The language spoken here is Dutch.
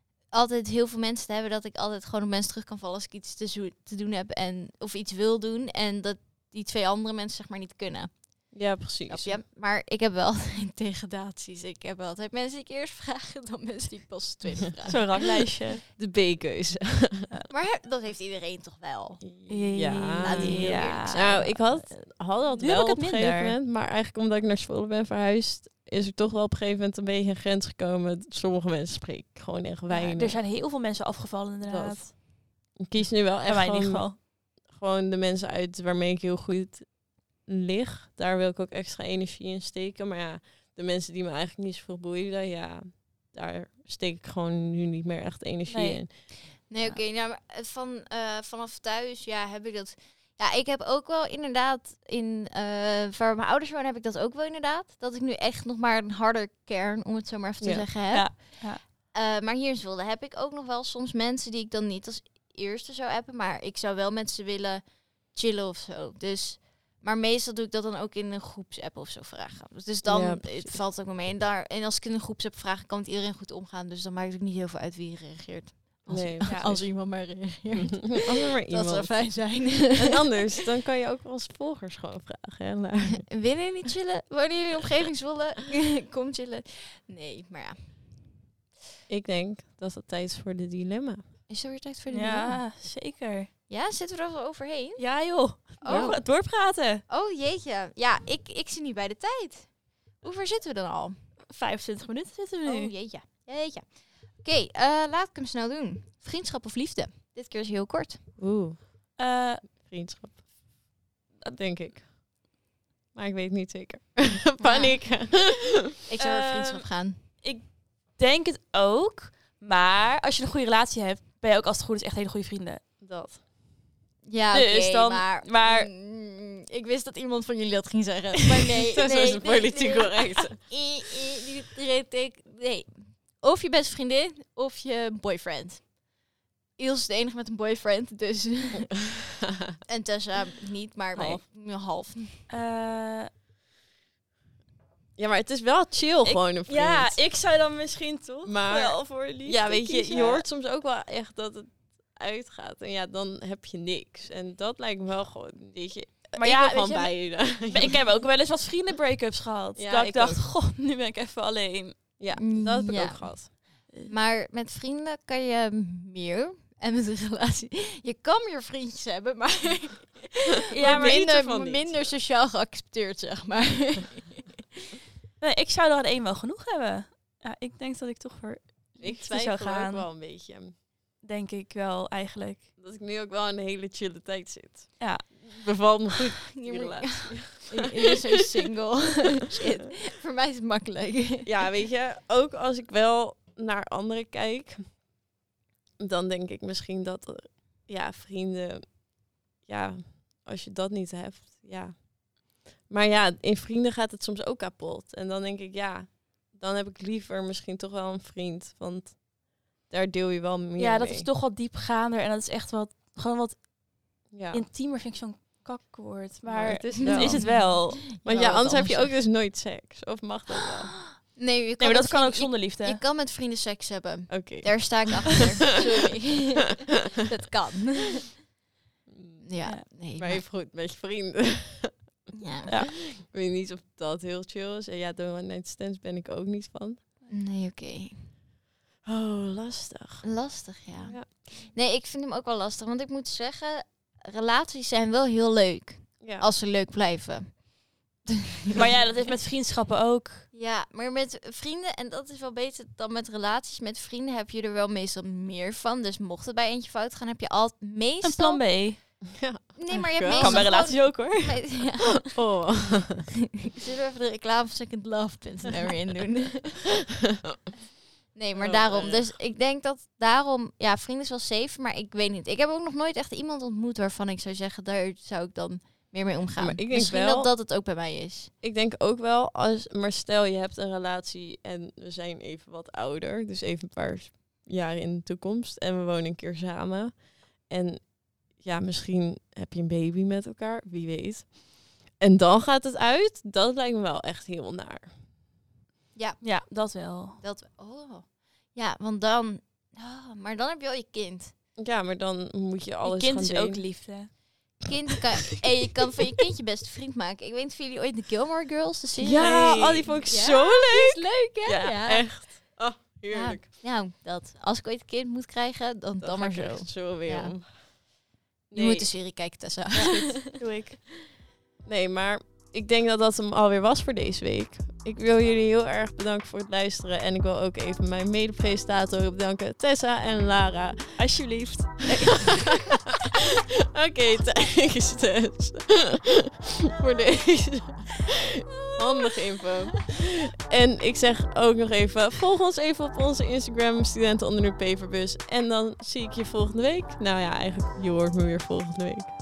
altijd heel veel mensen te hebben. Dat ik altijd gewoon op mensen terug kan vallen als ik iets te, zo- te doen heb. En, of iets wil doen. En dat die twee andere mensen zeg maar niet kunnen. Ja, precies. Snap je? Maar ik heb wel altijd degradaties. Ik heb wel altijd mensen die ik eerst vraag. en Dan mensen die ik pas tweede vraag. Zo'n ranglijstje. De B-keuze. Maar he- dat heeft iedereen toch wel. Ja. Laten we Ah, heel Ja. eerlijk zijn. Nou, ik had, had dat Nu heb wel ik het op een gegeven minder. moment. Maar eigenlijk omdat ik naar Zwolle ben verhuisd... is er toch wel op een gegeven moment een beetje een grens gekomen. Sommige mensen spreek ik gewoon echt weinig. er zijn heel veel mensen afgevallen inderdaad. Ik kies nu wel En echt wij in gewoon, ieder geval. gewoon de mensen uit waarmee ik heel goed lig. Daar wil ik ook extra energie in steken. Maar ja, de mensen die me eigenlijk niet zoveel boeiden... ja, daar steek ik gewoon nu niet meer echt energie Nee. in. Nee, Ja. oké. nou, maar, eh, van, eh, vanaf thuis, ja, heb ik dat. Ja, ik heb ook wel inderdaad in eh, waar mijn ouders wonen, heb ik dat ook wel inderdaad. Dat ik nu echt nog maar een harder kern, om het zo maar even te Ja. zeggen, heb. Ja, ja. Eh, maar hier in Zwolle heb ik ook nog wel soms mensen die ik dan niet als eerste zou appen, maar ik zou wel met ze willen chillen of zo. Dus, maar meestal doe ik dat dan ook in een groepsapp of zo vragen. Dus dan Ja, eh, precies. valt het ook wel mee. En, daar, en als ik in een groepsapp vraag, kan het iedereen goed omgaan. Dus dan maakt het ook niet heel veel uit wie reageert. Als- Nee, als iemand maar reageert. precies. Als er maar Dat zou iemand... fijn zijn. En anders, dan kan je ook als volgers gewoon vragen. Hè? Lara? Willen jullie chillen? Wonen jullie in de omgeving Zwolle? Kom chillen. Nee, maar ja. Ik denk dat het tijd is voor de dilemma. Is er weer tijd voor de nieuwe? Ja, zeker. Ja, zitten we er wel overheen? Ja joh, Oh, oh. doorpraten. oh jeetje. Ja, ik, ik zie niet bij de tijd. Hoe ver zitten we dan al? 25 minuten zitten we nu. Oh jeetje. Jeetje. Oké, eh, laat ik hem snel doen. Vriendschap of liefde? Dit keer is heel kort. Oeh. Eh, Vriendschap. Dat denk ik. Maar ik weet het niet zeker. eh, Paniek. Ik zou naar Ehm, vriendschap gaan. Denk het ook. Maar als je een goede relatie hebt, ben je ook als het goed is echt hele goede vrienden. Dat. Ja, dus oké, dan- maar... maar- Mm, ik wist dat iemand van jullie dat ging zeggen. Maar nee, Dat nee, is een nee, politiek nee. correct. I- I- die- die reed ik- Nee. Of je beste vriendin, of je boyfriend. Iels is de enige met een boyfriend, dus... en Tessa niet, maar wij- Half. ja, half. Eh, ja, maar het is wel chill gewoon een vriend. ja, ik zou dan misschien toch Maar- wel voor liefde Ja, weet je, kiezen. je hoort soms ook wel echt dat het uitgaat. En ja, dan heb je niks. En dat lijkt me wel gewoon, weet je... Maar ik ja, wil weet gewoon je, bij je. Maar Ik heb ook wel eens wat vrienden break-ups gehad. Ja, dat ik, ik dacht, god, nu ben ik even alleen. Ja, dat heb ik Ja. ook gehad. Maar met vrienden kan je meer. En met een relatie. Je kan meer vriendjes hebben, maar, Ja, maar beter minder, van niet. minder sociaal geaccepteerd, zeg maar. Nee, ik zou er aan één wel genoeg hebben. Ja, ik denk dat ik toch voor Ik liefde zou twijfel ook gaan. wel een beetje. Denk ik wel, eigenlijk. Dat ik nu ook wel in een hele chille tijd zit. Ja. Bevalt me goed, Je die moet- relatie. Ik ik ben zo single. Shit. Voor mij is het makkelijk. Ja, weet je, ook als ik wel naar anderen kijk, dan denk ik misschien dat, er- ja, vrienden, ja, als je dat niet hebt, ja. Maar ja, in vrienden gaat het soms ook kapot. En dan denk ik, ja, dan heb ik liever misschien toch wel een vriend, want daar deel je wel meer Ja, dat mee. is toch wat diepgaander. En dat is echt wat, gewoon wat Ja. intiemer, vind ik zo'n kakwoord. Maar, Maar het het is, is wel. het wel. Want Ja, ja, wat anders heb je anders. ook dus nooit seks. Of mag dat wel? Nee, je Nee, kan maar dat met kan ook vrienden- zonder Oh, liefde. je- Je kan met vrienden seks hebben. Oké. Daar sta ik achter. Sorry. dat kan. Ja. Ja, nee. Maar maar- even goed, met je vrienden. ja. Ja. Ik weet niet of dat heel chill is. En ja, de one night stands ben ik ook niet van. Nee, oké. Oh, lastig. Lastig, ja. Ja. Nee, ik vind hem ook wel lastig. Want ik moet zeggen, relaties zijn wel heel leuk. Ja. Als ze leuk blijven. Maar ja, dat is met vriendschappen ook. Ja, maar met vrienden, en dat is wel beter dan met relaties. Met vrienden heb je er wel meestal meer van. Dus mocht het bij eentje fout gaan, heb je altijd meestal... Een plan B. Nee, maar je hebt Ja. Kan meestal bij gewoon- relaties ook hoor. Nee, ja. Oh. Zullen we even de reclame van Second Love Prince er weer in doen? Nee, maar Oh, daarom. erg. Dus ik denk dat daarom... Ja, vrienden is wel safe, maar ik weet niet. Ik heb ook nog nooit echt iemand ontmoet waarvan ik zou zeggen... daar zou ik dan meer mee omgaan. Maar ik denk Misschien wel- dat dat het ook bij mij is. ik denk ook wel, als, maar stel je hebt een relatie en we zijn even wat ouder. Dus even een paar jaar in de toekomst. En we wonen een keer samen. En ja, misschien heb je een baby met elkaar. Wie weet. En dan gaat het uit. Dat lijkt me wel echt heel naar. Ja, dat wel. Dat, oh. Ja, want dan... oh, maar dan heb je al je kind. Ja, maar dan moet je Je alles kind gaan is delen. ook liefde. kind kan, en je kan van je kind je beste vriend maken. Ik weet niet of jullie ooit de Gilmore Girls, de serie... Ja, Nee. al die vond ik Ja, zo leuk. is leuk, hè? Ja, echt. Oh, heerlijk. Nou, dat. Als ik ooit een kind moet krijgen, dan, dan, Dat maar ga ik zo. echt zo weer Ja. om. Je moet de serie kijken, Tessa. Doe ik. Nee, maar ik denk dat dat hem alweer was voor deze week. Ik wil jullie heel erg bedanken voor het luisteren. En ik wil ook even mijn medepresentatoren bedanken. Tessa en Lara. Alsjeblieft. Oké, thanks Tess. voor deze handige info. En ik zeg ook nog even, volg ons even op onze Instagram, studenten onder de paperbus. En dan zie ik je volgende week. Nou ja, eigenlijk, je hoort me weer volgende week.